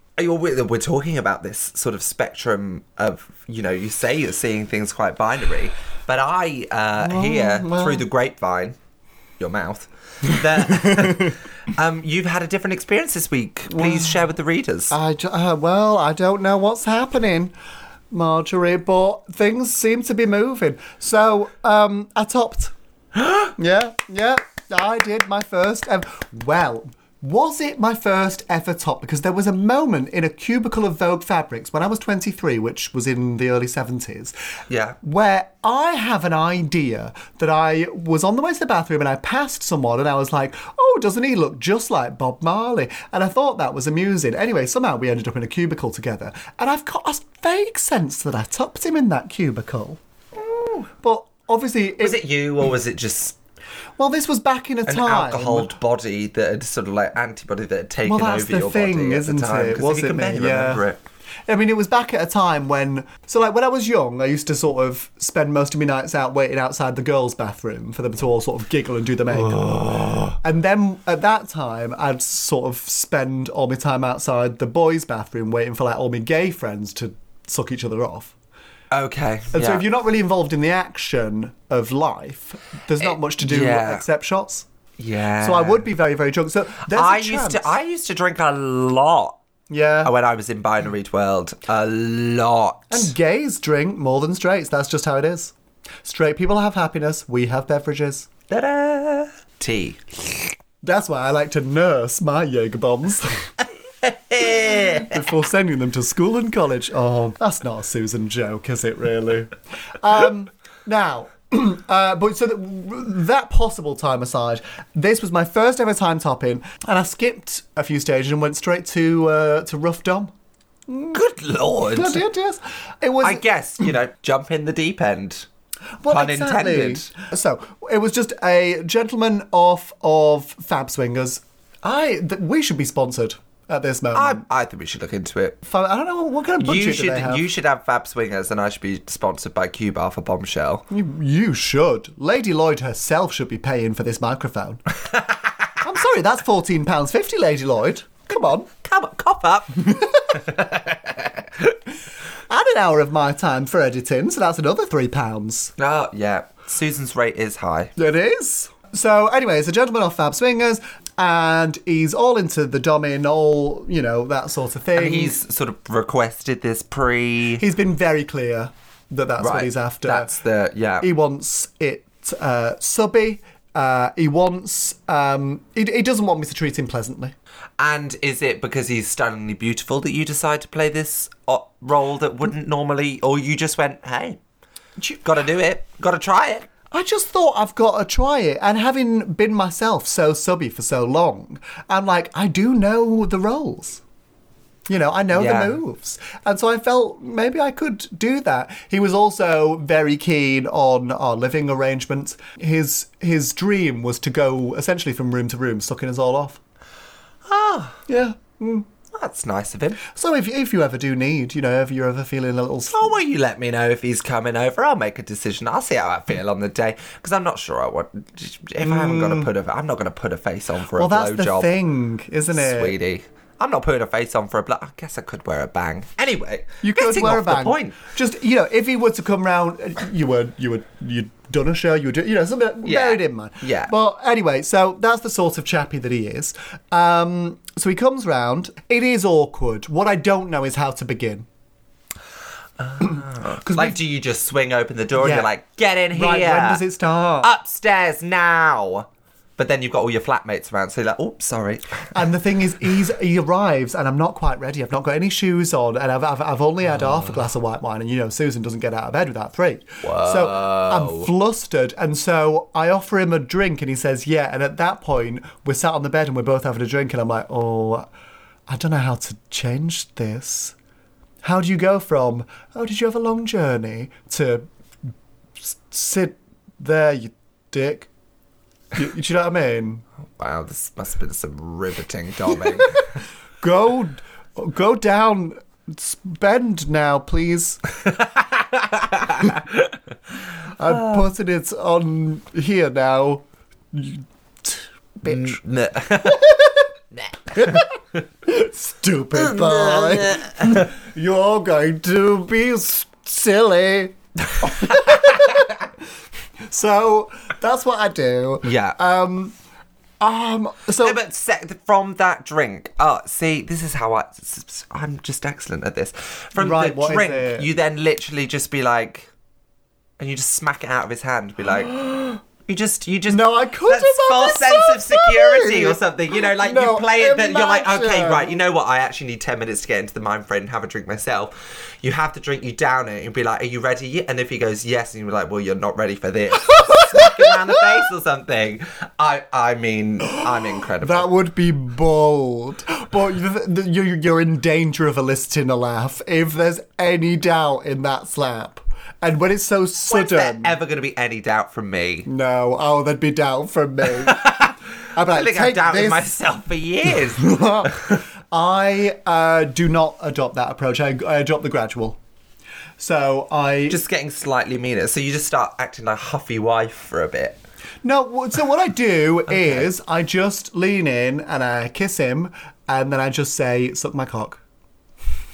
You're, we're we're talking about this sort of spectrum of, you know, you say you're seeing things quite binary, but I uh, hear well. through the grapevine, your mouth, that um, you've had a different experience this week. Please share with the readers. I j- uh, well, I don't know what's happening, Marjorie, but things seem to be moving. So um, I topped. yeah, yeah. I did my first ever. Well, was it my first ever top? Because there was a moment in a cubicle of Vogue Fabrics when I was 23, which was in the early 70s. Yeah. where I have an idea that I was on the way to the bathroom and I passed someone and I was like, oh, doesn't he look just like Bob Marley? And I thought that was amusing. Anyway, somehow we ended up in a cubicle together. And I've got a vague sense that I topped him in that cubicle. But obviously, it, was it you or was it just well, this was back in a an time. alcohol body that had sort of like antibody that had taken Well, that's over the your thing, body isn't at the time? it? 'Cause Was if you it can me? barely Yeah. remember it. I mean, it was back at a time when, so like when I was young, I used to sort of spend most of my nights out waiting outside the girls' bathroom for them to all sort of giggle and do the makeup. and then at that time, I'd sort of spend all my time outside the boys' bathroom waiting for like all my gay friends to suck each other off. Okay. And so yeah. if you're not really involved in the action of life, there's not much to do yeah. except shots. Yeah. So I would be very, very drunk. So there's a Uh, I used chance- to. Oh, I used to drink a lot yeah. when I was in binary world. A lot. And gays drink more than straights. That's just how it is. Straight people have happiness. We have beverages. Ta-da! Tea. That's why I like to nurse my Jaeger bombs before sending them to school and college. Oh, that's not a Susan joke, is it really? Um, Now, uh, but so that, that possible time aside, this was my first ever time topping, and I skipped a few stages and went straight to uh, to rough dom. Good lord. I did, yes. It was. I guess, you know, jump in the deep end. Pun intended. So it was just a gentleman off of Fab Swingers. I th- we should be sponsored at this moment. I, I think we should look into it. Fab- I don't know Um, what kind of budget You do they should have. you should have Fab Swingers and I should be sponsored by Cube Alpha Bombshell. You, you should. Lady Lloyd herself should be paying for this microphone. I'm sorry, that's fourteen pounds fifty, Lady Lloyd. Come on, Come on, cop up. add an hour of my time for editing, so that's another three pounds. oh yeah. Susan's rate is high. It is. So anyway, it's a gentleman off Fab Swingers, and he's all into the domin, all you know that sort of thing. And he's sort of requested this pre he's been very clear that that's what Right, he's after. that's the- yeah. He wants it uh, subby. Uh, he wants. Um, he, he doesn't want me to treat him pleasantly. And is it because he's stunningly beautiful that you decide to play this uh, role that wouldn't normally, or you just went, hey, gotta do it, gotta try it? I just thought I've got to try it. And having been myself so subby for so long, I'm like, I do know the roles. You know, I know Yeah. the moves. And so I felt maybe I could do that. He was also very keen on our living arrangements. His his dream was to go essentially from room to room, sucking us all off. Ah. Yeah. Mm. That's nice of him. So if, if you ever do need, you know, if you're ever feeling a little. Oh, well, you let me know if he's coming over. I'll make a decision. I'll see how I feel on the day because I'm not sure I want. If I haven't got to put a, I'm not going to put a face on for well, a that's the blowjob, thing, isn't it? sweetie. I'm not putting a face on for a blow. I guess I could wear a bang. Anyway, You could getting wear a off the bang. point. Just you know, if he were to come round, uh, you were you were you'd done a show, you were do, you know something like, Yeah. buried in man. Yeah. But anyway, so that's the sort of chappy that he is. Um, so he comes round. It is awkward. What I don't know is how to begin. Because Like, do you just swing open the door and Yeah. you're like, get in here? right, when does it start? upstairs now. But then you've got all your flatmates around, so you're like, oh, sorry. And the thing is, he's, he arrives, and I'm not quite ready. I've not got any shoes on, and I've, I've, I've only had half a glass of white wine. And you know, Susan doesn't get out of bed without three. So I'm flustered, and so I offer him a drink, and he says, "Yeah." And at that point, we're sat on the bed, and we're both having a drink, and I'm like, "Oh, I don't know how to change this. How do you go from oh, did you have a long journey to s- sit there, you dick? You, do you know what I mean?" Wow, this must have been some riveting doming. go go down spend now please Ah. i'm putting it on here now Mm, you t- bitch stupid boy you're going to be s- silly so that's what i do yeah. um um so No, but sec- from that drink, oh, see, this is how I, s- s- I'm just excellent at this. From Right, the what is drink, it? you then literally just be like, and you just smack it out of his hand, be like, you just, you just. No, I couldn't, That's that'd false be sense so of security funny. or something. You know, like No, you play it, then you're like, okay, imagine. right, you know what? I actually need 10 minutes to get into the mind frame and have a drink myself. You have the drink, you down it, and be like, are you ready? And if he goes, yes, and you're like, well, you're not ready for this. Smack him around the face or something. I, I mean, I'm incredible. That would be bold. But th- th- you- you're in danger of eliciting a laugh if there's any doubt in that slap. And when it's so When's there sudden. ever going to be any doubt from me? no, oh, there'd be doubt from me. I'd be I like, think I've take doubted this. myself for years. I uh, do not adopt that approach. I, I adopt the gradual. So I just getting slightly meaner. So you just start acting like huffy wife for a bit. No, w- so what I do is I just lean in and I kiss him, and then I just say, "Suck my cock."